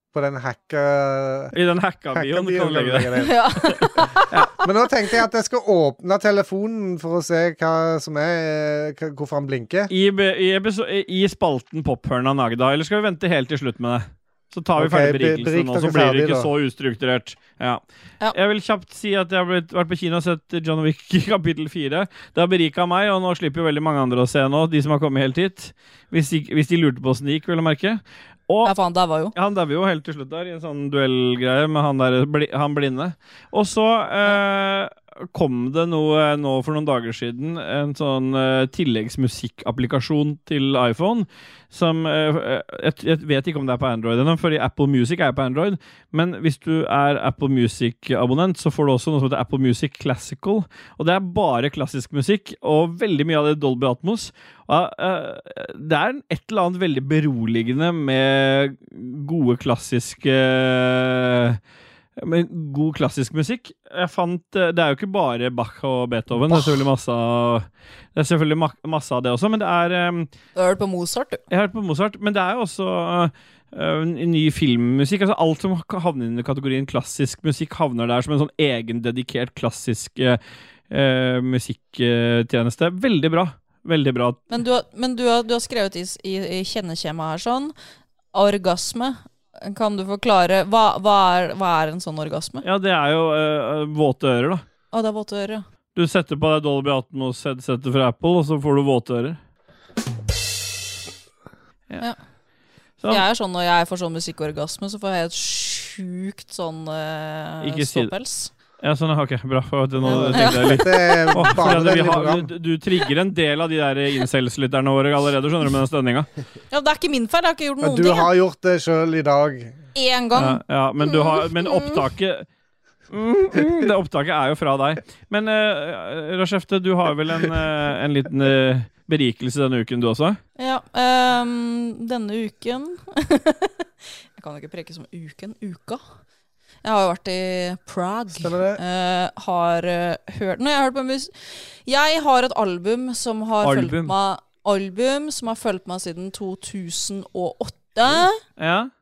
På den hacka... I den hacka bioen kan du legge det. Ja. Men nå tenkte jeg at jeg skal åpne telefonen for å se hva som er hva- Hvorfor han blinker. I, be- i, episo- I spalten Pophørna Nagda, eller skal vi vente helt til slutt med det? Så tar vi Ok, ferdig be- berikelsen, berik og så blir dere det ferdig, ikke da. så ustrukturert. Ja. Jeg vil kjapt si at jeg har blitt, vært på kino og sett John Wick i kapittel 4. Det har berika meg, og nå slipper jo veldig mange andre å se nå, de som har kommet helt hit. Hvis de, hvis de lurte på åssen det gikk, vil jeg merke. Og, ja, for han daua jo. Han daua jo helt til slutt der, i en sånn duellgreie med han, der, bli, han blinde. Og så eh, kom det noe eh, nå for noen dager siden, en sånn eh, tilleggsmusikkapplikasjon til iPhone, som eh, jeg, jeg vet ikke om det er på Android ennå, fordi Apple Music er på Android, men hvis du er Apple Music-abonnent, så får du også noe som heter Apple Music Classical, og det er bare klassisk musikk, og veldig mye av det er Dolby Atmos. Og, eh, det er et eller annet veldig beroligende med gode klassiske med god klassisk musikk. Jeg fant eh, Det er jo ikke bare Bach og Beethoven. Det er selvfølgelig masse av, det er selvfølgelig ma- masse av det også, men det er eh, Du har hørt på Mozart, du. Jeg har hørt på Mozart, men det er jo også eh, eh, ny filmmusikk. Altså alt som havner under kategorien klassisk musikk, havner der som en sånn egendedikert klassisk eh, eh, musikktjeneste. Veldig bra. Veldig bra Men du, har- men du, har, du har skrevet i, s- i, i kjenneskjemaet her sånn Orgasme. Kan du forklare Hva, hva, er, hva er en sånn orgasme? Ja, det er jo eh, våte ører, da. Å, det er våte ører, ja. Du setter på deg Dolby Atmos-headsetet fra Apple, og så får du våte ører. Ja. Jeg er sånn, Når jeg får sånn musikkorgasme, så får jeg helt sjukt sånn eh, Ikke si det. ståpels. Ja, sånn, ok, bra. For at nå Ja. tenkte jeg litt. Dette er Åh, fordi at vi barnevennlig har, program. du, du trigger en del av de der incels-lytterne våre allerede, skjønner du, med den stønninga. Ja, Det er ikke min feil, jeg har ikke gjort Men noen du ting. har gjort det sjøl i dag. jeg. Én gang. Ja, ja, men, du har- men opptaket Mm, mm, Det opptaket er jo fra deg. Men uh, Rashefte, du har vel en, eh, en liten eh, berikelse denne uken, du også? Ja, ehm, denne uken Jeg kan jo ikke preke som uken. Uka. Jeg har jo vært i Prague. Eh, har eh, hørt Når jeg har hørt på mus Jeg har et album som har fulgt Album. meg Album som har fulgt meg siden 2008. Ja.